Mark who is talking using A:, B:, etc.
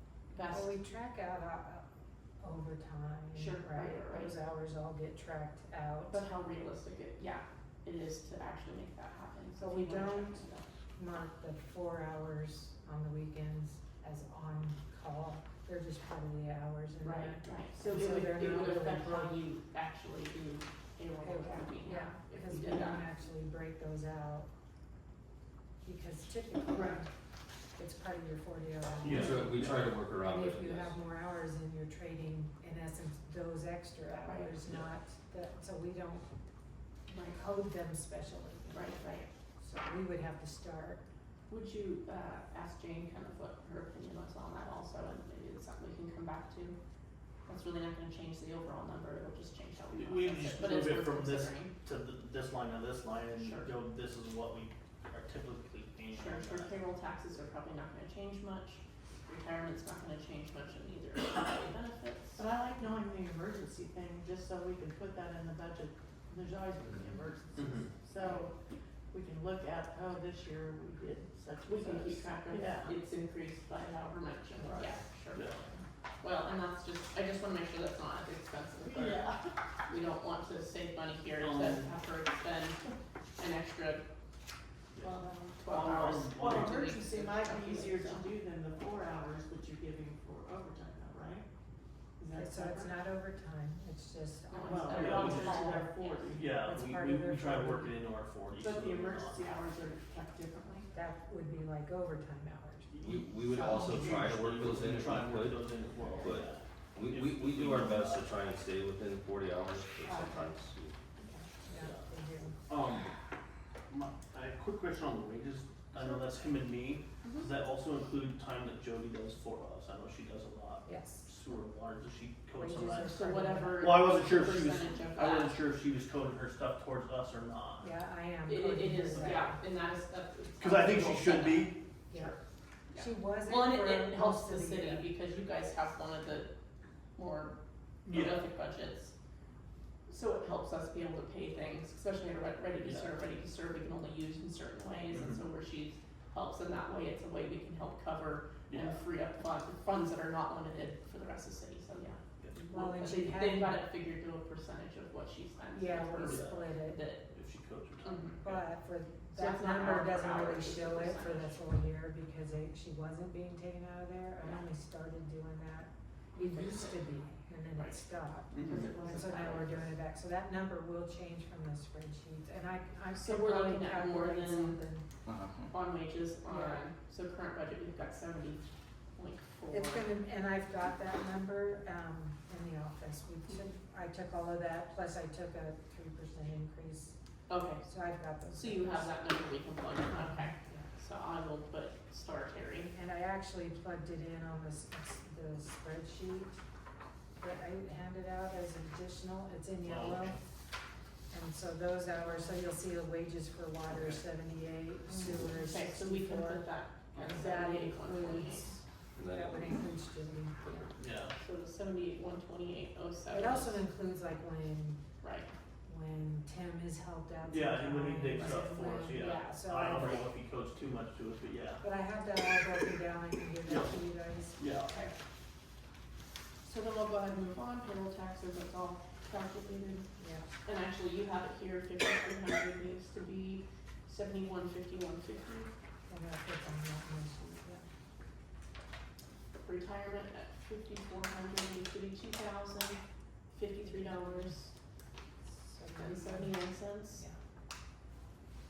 A: best.
B: Well, we track out uh, overtime,
A: Sure,
B: right,
A: right, right.
B: those hours all get tracked out.
A: But how realistic it, yeah, it is to actually make that happen, so
B: But
A: we
B: we
A: wanna check
B: don't-
A: into that.
B: Not the four hours on the weekends as on call, they're just part of the hours and
A: Right,
B: that.
A: right, so it
B: Mm-hmm. So
A: would,
B: they're
A: it
B: not
A: would
B: really
A: affect how
B: hot.
A: you actually do a role
B: Okay,
A: movie
B: yeah,
A: now, if
B: because
A: we
B: we
A: did
B: don't
A: that.
B: actually break those out. Because typically,
A: Right.
B: it's part of your forty hour.
C: We
D: Yeah.
C: try, we try to work around
B: And
C: it,
B: if you have more hours, then you're trading, in essence, those extra
A: Right.
B: hours,
C: Yeah.
B: not the, so we don't
A: Right,
B: code them specially.
A: right, right.
B: So we would have to start,
A: Would you, uh, ask Jane kind of what her opinion was on that also, and maybe it's something we can come back to? That's really not gonna change the overall number, it'll just change how we
D: We
A: process it,
D: just
A: but
D: move
A: it's
D: it
A: worth
D: from this
A: considering.
D: to th- this line to this line and
A: Sure.
D: go, this is what we are typically paying.
A: Sure, sure, payroll taxes are probably not gonna change much, retirement's not gonna change much, and neither are employee benefits.
E: But I like knowing the emergency thing, just so we can put that in the budget, there's always gonna be
D: Mm-hmm.
C: Mm-hmm.
E: emergencies. So we can look at, oh, this year we did such
A: We
E: and
A: can
E: such.
A: keep track of
E: Yeah.
A: it's increased by however much, and
E: Right.
A: yeah, sure.
D: Yeah.
A: Well, and that's just, I just wanna make sure that's not at the expense of the clerk.
E: Yeah,
A: We don't want to save money here to
D: Um,
A: have her expend an extra
E: well, um,
A: twelve hours.
D: Well,
A: to
E: well,
A: make
E: emergency
A: this
E: might
A: calculation,
E: be easier to
A: so.
E: do than the four hours that you're giving for overtime though, right? Is that
B: so it's
E: separate?
B: not overtime, it's just.
A: No, it's
E: Well,
A: not
E: it
D: Yeah,
E: all
D: we
E: goes
D: just-
E: to their forty,
D: Yeah,
B: That's part
D: we,
B: of
D: we,
B: their
D: we try to work
B: forty.
D: it into our forty. so
E: but the
D: we're not-
E: emergency hours are kept differently.
B: That would be like overtime hours.
C: We, we would also try to work those in
D: We
C: if we
D: try to work
C: could.
D: those in as well,
C: but-
D: yeah.
C: We, we, we do our best to try and stay within forty hours, but sometimes you
B: Yeah, they do.
D: Um, my, I have a quick question on the wages. I know that's him and me. Does that also include time that Jody does for us? I know she does a lot.
B: Yes.
D: Sewer and water, does she code
B: Wages
D: some of
B: are
D: that?
A: So whatever.
D: Well, I wasn't sure if she was,
A: percentage of
D: I
A: that.
D: wasn't sure if she was coding her stuff towards us or not.
B: Yeah, I am.
A: It, it- it is,
B: coordinating
A: yeah,
B: that.
A: and that is, that's.
D: Cause I think she should be.
B: Yeah.
A: Yeah.
B: She wasn't
A: Well, and it,
B: for
A: it helps
B: most
A: the
B: of
A: city
B: year.
A: because you guys have one of the more
D: Yeah,
A: prolific budgets. So it helps us be able to pay things, especially in re- ready to
D: Yeah. Mm-hmm.
A: serve, ready to serve, we can only use in certain ways, and so where she helps in that way, it's a way we can help cover
D: yeah.
A: and free up fun, funds that are not limited for the rest of the city, so yeah.
B: Well,
A: I
B: and she
A: think They've got
B: had,
A: it figured to a percentage of what she spends.
B: yeah,
A: for
B: we
D: Yeah.
B: split it,
A: That,
D: If she codes her time.
A: um,
B: but for,
A: So it's
B: that
A: not hour
B: number
A: per
B: doesn't
A: hour,
B: really
A: it's
B: show it for the
A: percentage.
B: full year because it, she wasn't being taken out of there. I only started doing that. It used to be and then
A: Right.
B: it stopped.
A: because
D: Mhm.
A: it
B: And
A: wasn't
B: so now
A: highlighted.
B: we're doing it back. So that number will change from the spreadsheets and I, I
A: So
B: could
A: we're
B: probably
A: looking at more
B: calculate
A: than-
B: something.
A: On wages, on,
B: Yeah.
A: so current budget, we've got seventy point four.
B: It's gonna, and I've got that number, um, in the office, we took, I took all of that, plus I took a three percent increase,
A: Okay,
B: so I've got those.
A: so you have
B: numbers.
A: that number we can plug in, okay,
B: Yeah.
A: so I will put star Terry.
B: And I actually plugged it in on the, s- the spreadsheet that I handed out as additional, it's in
D: Oh,
B: yellow.
D: okay.
B: And so those hours, so you'll see the wages for water is seventy-eight, sewer is
A: Mm-hmm. Okay, so we can
B: sixty-four.
A: put that at
B: That
A: seventy-eight, one twenty-eight,
B: includes,
C: and then uh,
B: that would include Jimmy, yeah.
D: Yeah.
A: so the seventy-eight, one twenty-eight, oh seven.
B: It also includes like when
A: Right,
B: when Tim has helped out.
D: Yeah, and when he
B: sometimes,
D: digs up for
B: when-
D: us, yeah.
B: Yeah, so
D: I don't
B: I,
D: know if he codes too much to us, but yeah,
B: but I have that all broken down, I can give that to you guys.
D: yeah.
A: okay. So then we'll go ahead and move on, payroll taxes, that's all calculated.
B: Yeah,
A: And actually, you have it here, fifty-three hundred needs to be seventy-one fifty-one fifty.
B: I'm gonna put them on that one sheet, yeah.
A: Retirement at fifty-four hundred needs to be two thousand fifty-three dollars
B: So
A: and
B: these are-
A: seventy-nine cents.